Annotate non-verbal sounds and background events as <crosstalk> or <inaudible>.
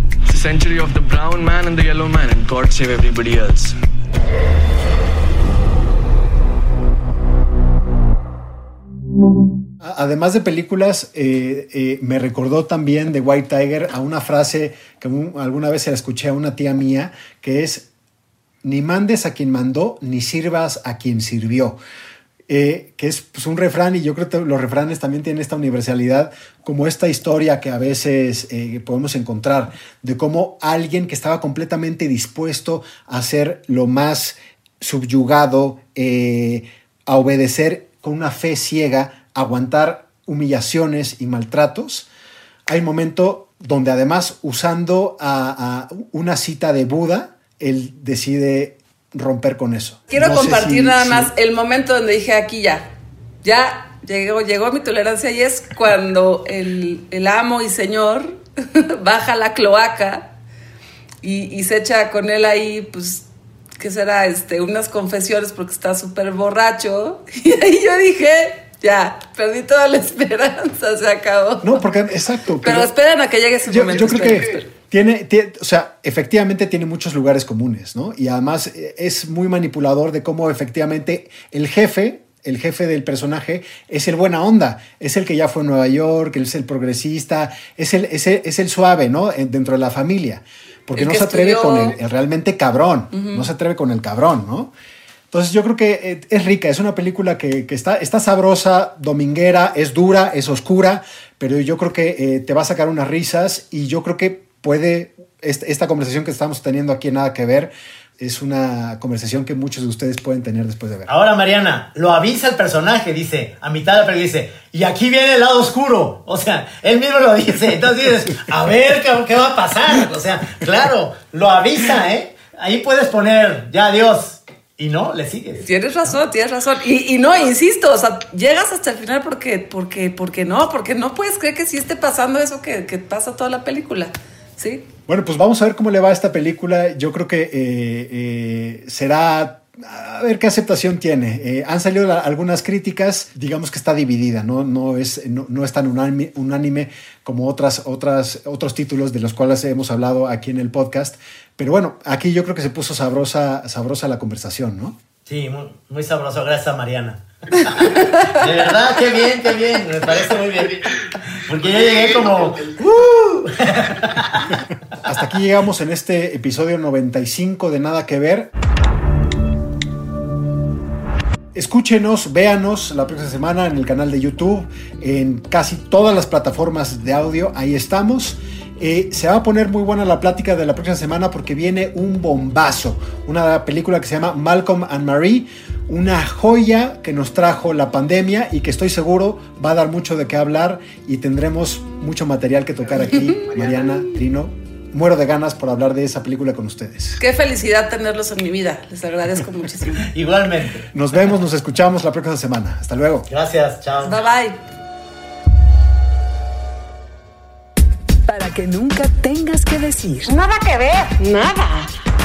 Century of the brown man and the yellow man, and God save everybody else. Además de películas, eh, eh, me recordó también de White Tiger a una frase que un- alguna vez se la escuché a una tía mía, que es, ni mandes a quien mandó, ni sirvas a quien sirvió. Eh, que es pues, un refrán y yo creo que los refranes también tienen esta universalidad, como esta historia que a veces eh, podemos encontrar, de cómo alguien que estaba completamente dispuesto a ser lo más subyugado, eh, a obedecer con una fe ciega, aguantar humillaciones y maltratos, hay un momento donde además usando una cita de Buda, él decide romper con eso. Quiero No compartir si- nada si- más el momento donde dije aquí ya, ya llegó, llegó mi tolerancia y es cuando el, el amo y señor <laughs> baja la cloaca y, y se echa con él ahí, pues, ¿qué será? Este, unas confesiones porque está súper borracho. <laughs> Y ahí yo dije, ya, perdí toda la <laughs> esperanza, se acabó. No, porque exacto. Pero esperen a que llegue ese yo, momento. yo creo que tiene, tie- o sea, efectivamente tiene muchos lugares comunes, ¿no? Y además eh, es muy manipulador de cómo efectivamente el jefe, el jefe del personaje, es el buena onda, es el que ya fue a Nueva York, es el progresista, es el, es el, es el suave, ¿no? En- Dentro de la familia. Porque El no se atreve estudió. con el, el realmente cabrón, no se atreve con el cabrón, ¿no? Entonces yo creo que eh, es rica, es una película que, que está, está sabrosa, dominguera, es dura, es oscura, pero yo creo que eh, te va a sacar unas risas y yo creo que puede, est- esta conversación que estamos teniendo aquí Nada que Ver, es una conversación que muchos de ustedes pueden tener después de ver. Ahora, Mariana, lo avisa el personaje, dice, a mitad de la película dice, y aquí viene el lado oscuro. O sea, él mismo lo dice. Entonces dices, a ver qué, qué va a pasar. O sea, claro, lo avisa, ¿eh? Ahí puedes poner, ya, adiós. Y no, le sigues. Tienes razón, tienes razón. Y, y no, insisto, o sea, llegas hasta el final porque, porque, porque no, porque no puedes creer que sí esté pasando eso que, que pasa toda la película. ¿Sí? Bueno, pues vamos a ver cómo le va a esta película. Yo creo que eh, eh, será... A ver qué aceptación tiene. Eh, han salido la- algunas críticas, digamos que está dividida, no, no, es, no, no es tan unánime, unánime como otras, otras, otros títulos de los cuales hemos hablado aquí en el podcast. Pero bueno, aquí yo creo que se puso sabrosa, sabrosa la conversación, ¿no? Sí, muy, muy sabroso. Gracias Mariana. <laughs> De verdad, qué bien, qué bien. Me parece muy bien. Porque yo llegué como... "Uh". <laughs> Hasta aquí llegamos en este episodio 95 de Nada que Ver. Escúchenos, véanos la próxima semana en el canal de YouTube, en casi todas las plataformas de audio, ahí estamos. Eh, se va a poner muy buena la plática de la próxima semana porque viene un bombazo, una película que se llama Malcolm and Marie, una joya que nos trajo la pandemia y que estoy seguro va a dar mucho de qué hablar y tendremos mucho material que tocar aquí, <laughs> Mariana, Trino. Muero de ganas por hablar de esa película con ustedes. Qué felicidad tenerlos en mi vida. Les agradezco muchísimo. <laughs> Igualmente. Nos vemos, nos escuchamos la próxima semana. Hasta luego. Gracias, chao. Bye bye. Para que nunca tengas que decir. Nada que ver. Nada.